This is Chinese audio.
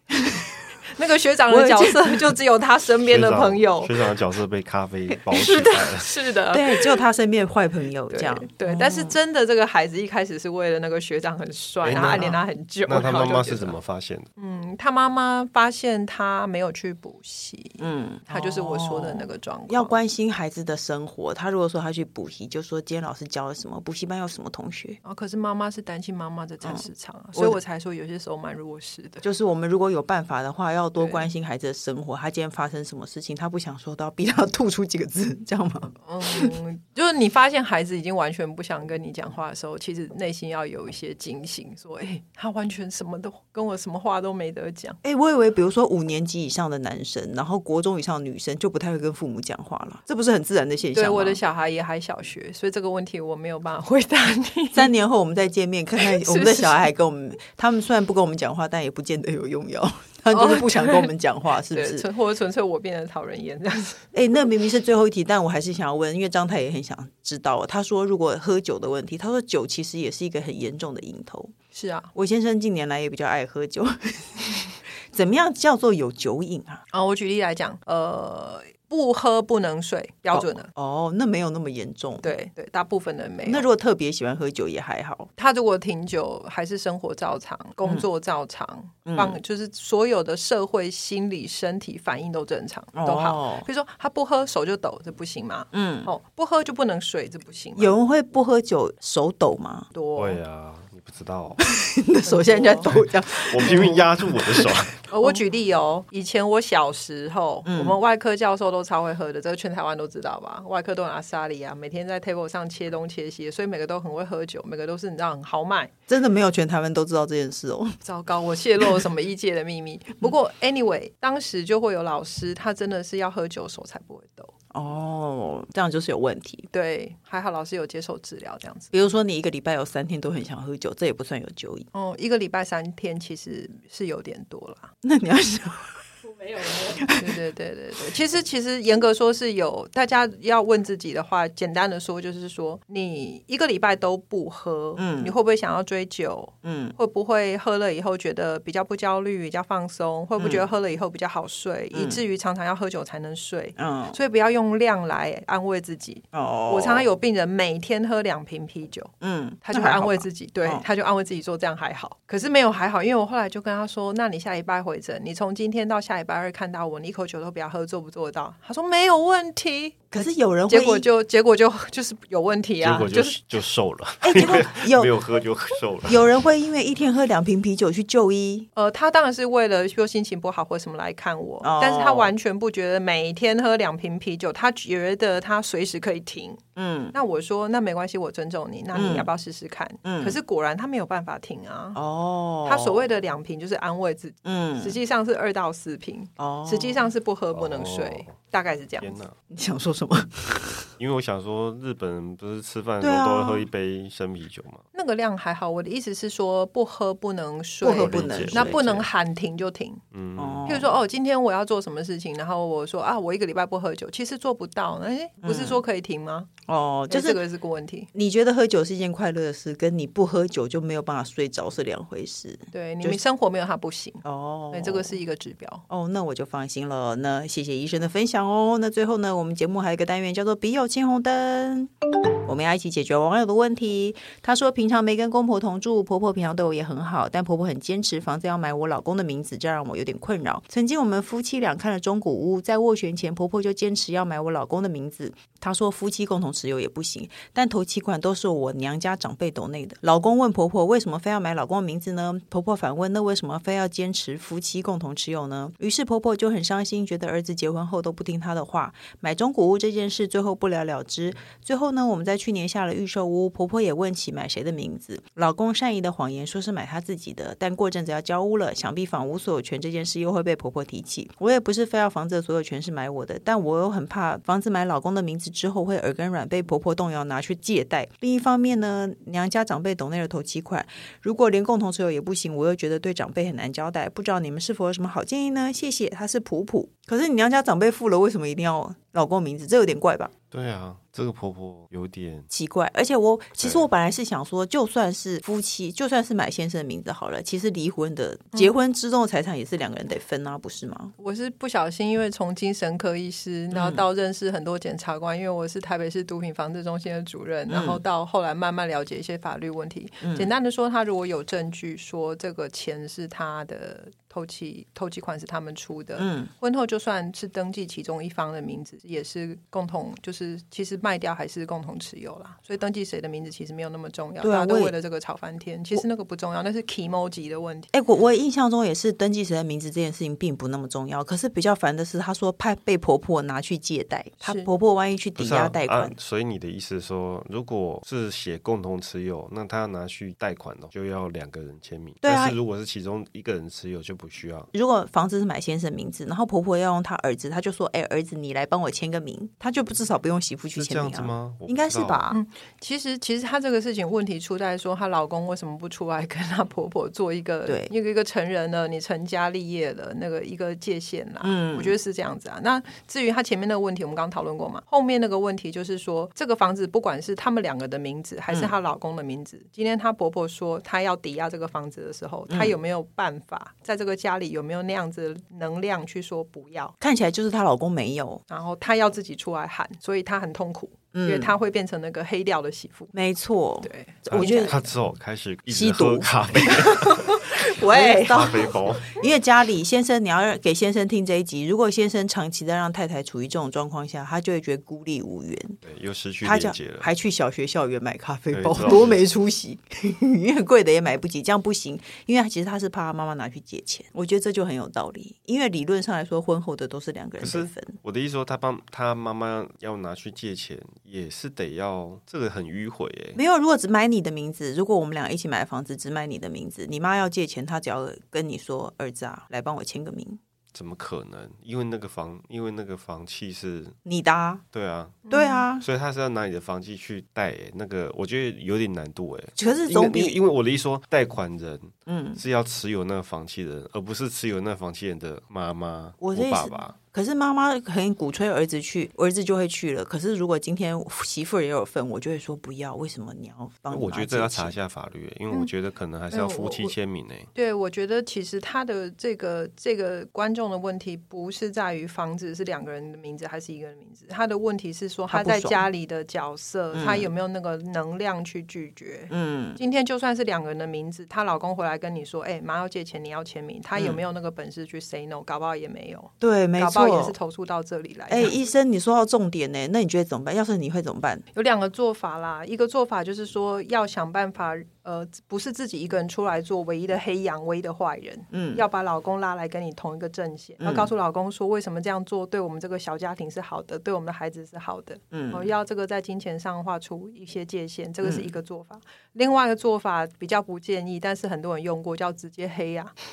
那个学长我的已角经色就只有他身边的学长朋友，学长的角色被咖啡包 起来了。 是的，对， 哦只有他身边的坏朋友对这样。对，但是真的，这个孩子一开始是为了那个学长很帅，诶然后那暗恋他很久。那他然后妈就妈觉是得怎么发现的？嗯，他妈妈发现他没有去补习，嗯，哦他就是我说的那个状况。要关心孩子的生活。他如果说他去补习，就说今天老师教了什么，补习班有什么同学。然后哦可是妈妈是担心妈妈的菜市场嗯啊，所以我才说有些时候蛮弱势的。就是我们如果有办法的话，要多对关心孩子的生活。他今天发生什么事情，他不想说，都要逼他吐出几个字，这样 吗？嗯，就是你发现孩子已经完全不想跟你讲话的时候，其实内心要有一些警醒，说：“哎、他完全什么都跟我什么话都没得讲。哎、我以为比如说五年级以上的男生，然后国中以上的女生就不太会跟父母讲话了，这不是很自然的现”象对，吗？我的小孩也还小学，所以这个问题我没有办法回答你。 三年后我们再见面，看看我们的小孩还跟我们，他们虽然不跟我们讲话，但也不见得有用药， 他们就是不想跟我们讲话，是不 对，是？纯或者纯粹我变得讨人厌这样子。 哎、那明明是最后一题，但我还是想要问，因为张太也很想知道哦。他说，如果喝酒的问题，他说酒其实也是一个很严重的瘾头。是啊，我先生近年来也比较爱喝酒， 怎么样叫做有酒瘾啊？啊，我举例来讲，呃，不喝不能睡，标准的。哦，那没有那么严重。，对对，大部分人没有。那如果特别喜欢喝酒也还好。他如果挺久，还是生活照常、嗯工作照常，放就是所有的社会、心理、身体反应都正常，都好。哦比如说他不喝手就抖，这不行吗？嗯，哦，不喝就不能睡，这不行吗。有人会不喝酒手抖 吗？多，对啊，你不知道哦、你的手现在就在抖，这样。我拼命压住我 的手。呃，我举例哦，以前我小时候，嗯我们外科教授都超会喝的，这个全台湾都知道吧？外科都很阿萨里啊，每天在 table 上切东切西，所以每个都很会喝酒，每个都是你知道很豪迈。真的没有全台湾都知道这件事哦。糟糕，我泄露了什么医界的 秘密？不过 anyway，当时就会有老师，他真的是要喝酒手才不会抖。哦，这样就是有问题。对，还好老师有接受治疗这样子。比如说你一个礼拜有三天都很想喝酒，这也不算有酒 瘾。哦，一个礼拜三天其实是有点多啦。那你要想，对对对对对，其实其实严格说是有，大家要问自己的话，简单的说就是说，你一个礼拜都不喝，嗯，你会不会想要追酒？嗯，会不会喝了以后觉得比较不焦虑、比较放松？会不会觉得喝了以后比较好睡，以至于常常要喝酒才能睡？嗯，所以不要用量来安慰自己。哦，我常常有病人每天喝两瓶啤酒，嗯，他就会安慰自己，己，对嗯，他就安慰自己说这样还好。可是没有还好，因为我后来就跟他说，那你下礼拜回诊，你从今天到下礼拜二看到我，你一口酒都不要喝，做不做得到？他说没有问题。可是有人会结果就结果就 就是有问题结啊果，就就是 就瘦了， 哎，结果没有有喝就瘦了。有人会因为一天喝两瓶啤酒去就医，呃，他当然是为了说心情不好或什么来看我，哦但是他完全不觉得每天喝两瓶啤酒，他觉得他随时可以停。嗯，那我说那没关系，我尊重你，那嗯你要不要试试看？嗯可是果然他没有办法停啊。哦，他所谓的两瓶就是安慰自己，嗯实际上是二到四瓶，哦，实际上是不喝不能睡，哦大概是这样天子。哪！你想说什 么？因为我想说，日本人不是吃饭的对时啊候都会喝一杯生啤酒嘛？那个量还好，我的意思是说不喝不能睡，不喝不能理解睡那不能哦喊停就停。嗯，哦譬如说，哦，今天我要做什么事情，然后我说啊，我一个礼拜不喝酒，其实做不到，哎，不是说可以停吗？哎哦，嗯就这是个是个问题。你觉得喝酒是一件快乐的事，跟你不喝酒就没有办法睡着是两回事。对，你就们是生活没有它不行，哦，对，这个是一个指标。哦，那我就放心了。那谢谢医生的分享哦。那最后呢，我们节目还有一个单元叫做“笔友青红灯”，我们要一起解决网友的问题。他说，平常没跟公婆同住，婆婆平常对我也很好，但婆婆很坚持房子要买我老公的名字，这让我有点困扰。曾经我们夫妻俩看了中古屋，在斡旋前，婆婆就坚持要买我老公的名字。她说，夫妻共同持有也不行，但头期款都是我娘家长辈斗内的。老公问婆婆为什么非要买老公的名字呢？婆婆反问那为什么非要坚持夫妻共同持有呢？于是婆婆就很伤心，觉得儿子结婚后都不听她的话。买中古屋这件事最后不了了之。最后呢，我们在去年下了预售屋，婆婆也问起买谁的名字，老公善意的谎言说是买他自己的，但过阵子要交屋了，想必房屋所有权这件事又会被婆婆提起。我也不是非要房子的所有权是买我的，但我又很怕房子买老公的名字之后会耳根软，被婆婆动摇拿去借贷。另一方面呢，娘家长辈懂内的头期款，如果连共同持有也不行，我又觉得对长辈很难交代。不知道你们是否有什么好建议呢？谢谢，他是普普。可是你娘家长辈付了，为什么一定要老公名字，这有点怪吧？对啊，这个婆婆有点奇怪，而且我其实对我本来是想说，就算是夫妻，就算是买先生的名字好了，其实离婚的嗯结婚之中的财产也是两个人得分啊，不是吗？我是不小心，因为从精神科医师，然后嗯到认识很多检察官，因为我是台北市毒品防治中心的主任，然嗯后到后来慢慢了解一些法律问题。简单的说，他如果有证据说这个钱是他的偷窃偷窃款是他们出的，嗯婚后就算是登记其中一方的名字，也是共同，就是其实卖掉还是共同持有啦。所以登记谁的名字其实没有那么重要，对啊大家都我也为了这个吵翻天。其实那个不重要，那是 emoji 的问题。哎、我我印象中也是登记谁的名字这件事情并不那么重要，可是比较烦的是，她说怕被婆婆拿去借贷，她是婆婆万一去不抵是啊押贷款，啊所以你的意思是说，如果是写共同持有，那他要拿去贷款的，就要两个人签名。对啊但是如果是其中一个人持有，就不需要。如果房子是买先生名字，然后婆婆要用她儿子，她就说：“哎、儿子，你来帮我签个名。”她就不至少不用媳妇去是这签样名子啊，吗？我不应该是知道啊？吧？其实，其实她这个事情问题出在说，她老公为什么不出来跟她婆婆做一个对一个一个成人了，你成家立业了，那个一个界限啦。嗯我觉得是这样子啊。那至于她前面那个问题，我们刚刚讨论过嘛，后面那个问题就是说，这个房子不管是他们两个的名字，还嗯是她老公的名字，今天她婆婆说她要抵押这个房子的时候，她嗯有没有办法在这个家里有没有那样子的能量去说不要？看起来就是她老公没有，然后她要自己出来喊，所以她很痛苦，因为嗯，她会变成那个黑掉的媳妇。没错，对，我觉得啊他之后开始一吸直毒喝咖 啡，喂，咖啡包。因为家里先生，你要让给先生听这一集，如果先生长期的让太太处于这种状况下，他就会觉得孤立无援。对，又失去他连讲接了。还去小学校园买咖啡包对这，种多没出息，因为贵的也买不起，这样不行。因为他其实他是怕他妈妈拿去借钱，我觉得这就很有道理。因为理论上来说，婚后的都是两个人可是的分，我的意思说，他帮他妈妈要拿去借钱，也是得要这个很迂回哎、没有。如果只买你的名字，如果我们俩一起买房子，只买你的名字，你妈要借钱，她只要跟你说：“儿子啊，来帮我签个名。怎么可能？因为那个房，因为那个房契是，”你的、啊，对啊，对 啊。所以他是要拿你的房契去贷、欸，那个我觉得有点难度哎、可是因为总因为比因为我的意思说，贷款人嗯，是要持有那个房契的人，而不是持有那个房契人的妈妈我或的意思爸爸。可是妈妈很鼓吹儿子去，儿子就会去了。可是如果今天媳妇儿也有份，我就会说不要，为什么你要帮你妈哎我觉得这要借钱查一下法律欸、因为我觉得可能还嗯是哎要我夫妻我签名哎、对，我觉得其实他的这个这个观众的问题不是在于房子是两个人的名字还是一个人的名字，他的问题是说他他不在爽家里的角色，嗯他有没有那个能量去拒绝。嗯，今天就算是两个人的名字，她老公回来跟你说：“哎、妈要借钱，你要签名。”她有嗯没有那个本事去 say no？搞不好也没有，对，没搞不好也是啊错。投诉到这里来。哎、医生，你说到重点呢，那你觉得怎么办？要 是你会怎么办？有两个做法啦，一个做法就是说要想办法，呃，不是自己一个人出来做唯一的黑羊、唯一的坏人，嗯要把老公拉来跟你同一个阵线，要告诉老公说为什么这样做对我们这个小家庭是好的，对我们的孩子是好的，嗯嗯嗯，要这个在金钱上画出一些界限，这个是一个做法。另外一个做法比较不建议，但是很多人用过，叫直接黑呀、